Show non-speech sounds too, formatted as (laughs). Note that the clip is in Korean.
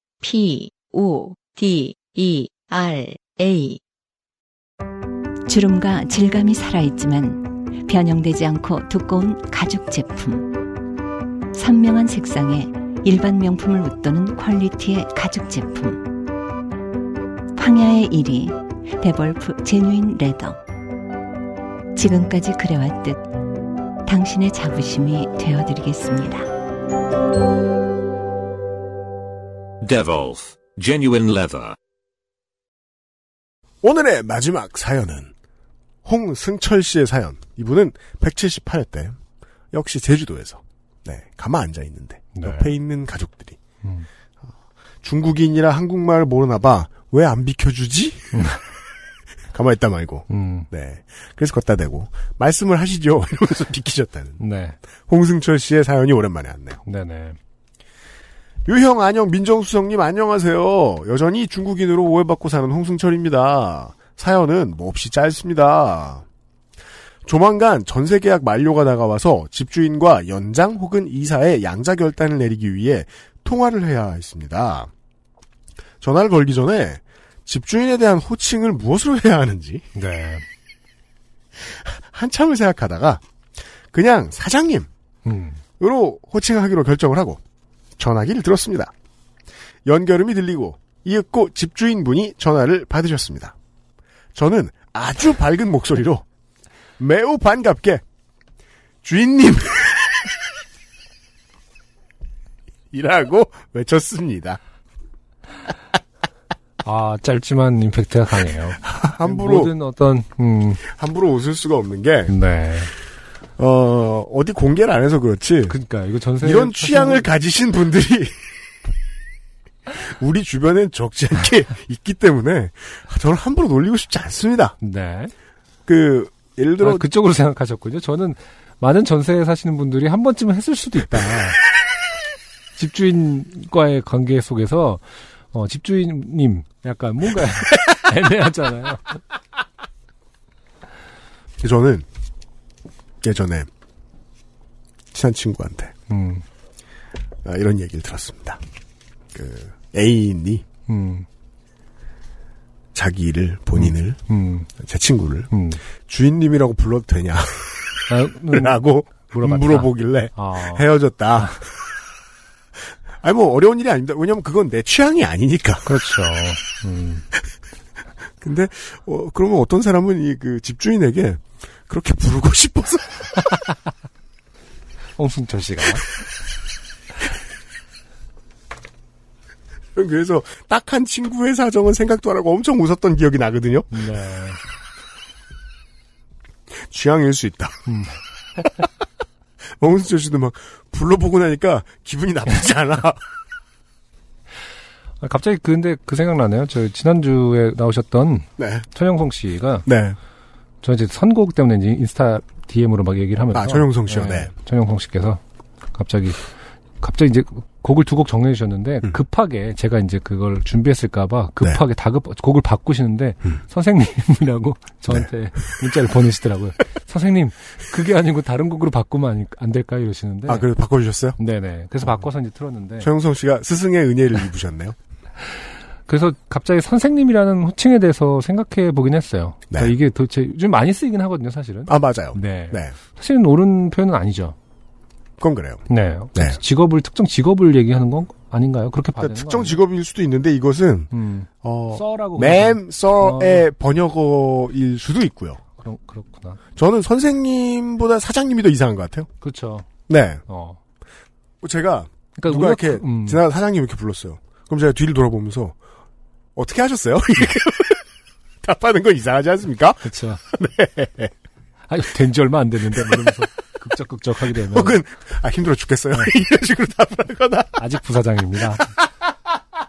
P, O, D, E, R, A. 주름과 질감이 살아있지만 변형되지 않고 두꺼운 가죽 제품. 선명한 색상에 일반 명품을 웃도는 퀄리티의 가죽 제품. 황야의 1위, 데볼프 제뉴인 레더. 지금까지 그래왔듯 당신의 자부심이 되어드리겠습니다. Devolf Genuine Leather. 오늘의 마지막 사연은 홍승철 씨의 사연. 이분은 178회 때 역시 제주도에서 네, 가만 앉아 있는데 네. 옆에 있는 가족들이 음. 어, 중국인이라 한국말 모르나 봐. 왜 안 비켜주지? (laughs) 가만 있다 말고. 음, 네. 그래서 걷다 대고 말씀을 하시죠. (laughs) 이러면서 비키셨다는 네, 홍승철 씨의 사연이 오랜만에 왔네요. 네네. 유형 안녕 민정수석님 안녕하세요. 여전히 중국인으로 오해받고 사는 홍승철입니다. 사연은 몹시 짧습니다. 조만간 전세 계약 만료가 다가와서 집주인과 연장 혹은 이사의 양자 결단을 내리기 위해 통화를 해야 했습니다. 전화를 걸기 전에 집주인에 대한 호칭을 무엇으로 해야 하는지 네. (laughs) 한참을 생각하다가 그냥 사장님으로 음, 호칭하기로 결정을 하고 전화기를 들었습니다. 연결음이 들리고 이윽고 집주인분이 전화를 받으셨습니다. 저는 아주 밝은 목소리로 매우 반갑게 주인님 (laughs) 이라고 외쳤습니다. 아, 짧지만 임팩트가 강해요. 함부로 모든 어떤, 음, 함부로 웃을 수가 없는 게 네. 어, 어디 공개를 안 해서 그렇지 그니까, 이거 전세. 이런 취향을 가지신 분들이 (laughs) 우리 주변엔 적지 않게 (laughs) 있기 때문에 저는 함부로 놀리고 싶지 않습니다. 네. 그 예를 들어 아, 그쪽으로 생각하셨군요. 저는 많은 전세에 사시는 분들이 한 번쯤은 했을 수도 있다. (laughs) 집주인과의 관계 속에서, 어, 집주인님, 약간 뭔가 애매하잖아요. 저는 예전에 친한 친구한테 음, 아, 이런 얘기를 들었습니다. 그 애인이 음, 자기를 본인을 음, 제 친구를 음. 주인님이라고 불러도 되냐 라고 아, 음, (laughs) 물어봤다. 물어보길래 아, 헤어졌다. (laughs) 아니 뭐 어려운 일이 아닙니다. 왜냐면 그건 내 취향이 아니니까. 그렇죠. (laughs) 음, 근데 어, 그러면 어떤 사람은 이 그 집주인에게 그렇게 부르고 (laughs) 싶어서 (laughs) 홍승철 씨가. (laughs) 그래서 딱한 친구의 사정은 생각도 안 하고 엄청 웃었던 기억이 나거든요. 네. 취향일 수 있다. 음. 홍승철 씨도 막 불러보고 나니까 기분이 나쁘지 않아. 아, 갑자기 근데 그 생각나네요. 저 지난주에 나오셨던 네, 천영성 씨가 네. 저 이제 선곡 때문에 이제 인스타 DM으로 막 얘기를 하면서 아, 전용성 씨요, 네. 전용성 씨께서 갑자기 갑자기 이제 곡을 두 곡 정해 주셨는데 음. 급하게 제가 이제 그걸 준비했을까 봐 급하게 다급 곡을 바꾸시는데 네. 음. 선생님이라고 (laughs) 저한테 문자를 보내시더라고요. 선생님 그게 아니고 다른 곡으로 바꾸면 안, 안 될까요? 이러시는데 아, 그래서 바꿔 주셨어요? 네네 그래서 바꿔서 이제 틀었는데 최영성 씨가 스승의 은혜를 입으셨네요. (laughs) 그래서 갑자기 선생님이라는 호칭에 대해서 생각해 보긴 했어요. 네. 그러니까 이게 도대체 요즘 많이 쓰이긴 하거든요, 사실은. 아, 맞아요. 네. 네. 사실은 옳은 표현은 아니죠. 그건 그래요. 네. 네. 직업을 특정 직업을 얘기하는 건 아닌가요? 그렇게 봐야 그러니까 특정 거 직업일 수도 있는데 이것은 음. 어, 써라고 맴, 써의 번역어일 수도 있고요. 그럼 그렇구나. 저는 선생님보다 사장님이 더 이상한 것 같아요. 그렇죠. 네. 어. 제가 그러니까 누가 우리가 이렇게 그- 음. 지나가 사장님 이렇게 불렀어요. 그럼 제가 뒤를 돌아보면서 어떻게 하셨어요? (laughs) 답하는 건 이상하지 않습니까? 그렇죠. (laughs) 네. 아니 된지 얼마 안 됐는데 뭐 이러면서 극적극적 하게 되면 혹은 아 힘들어 죽겠어요. (laughs) 이런 식으로 답을 하거나. 아직 부사장입니다.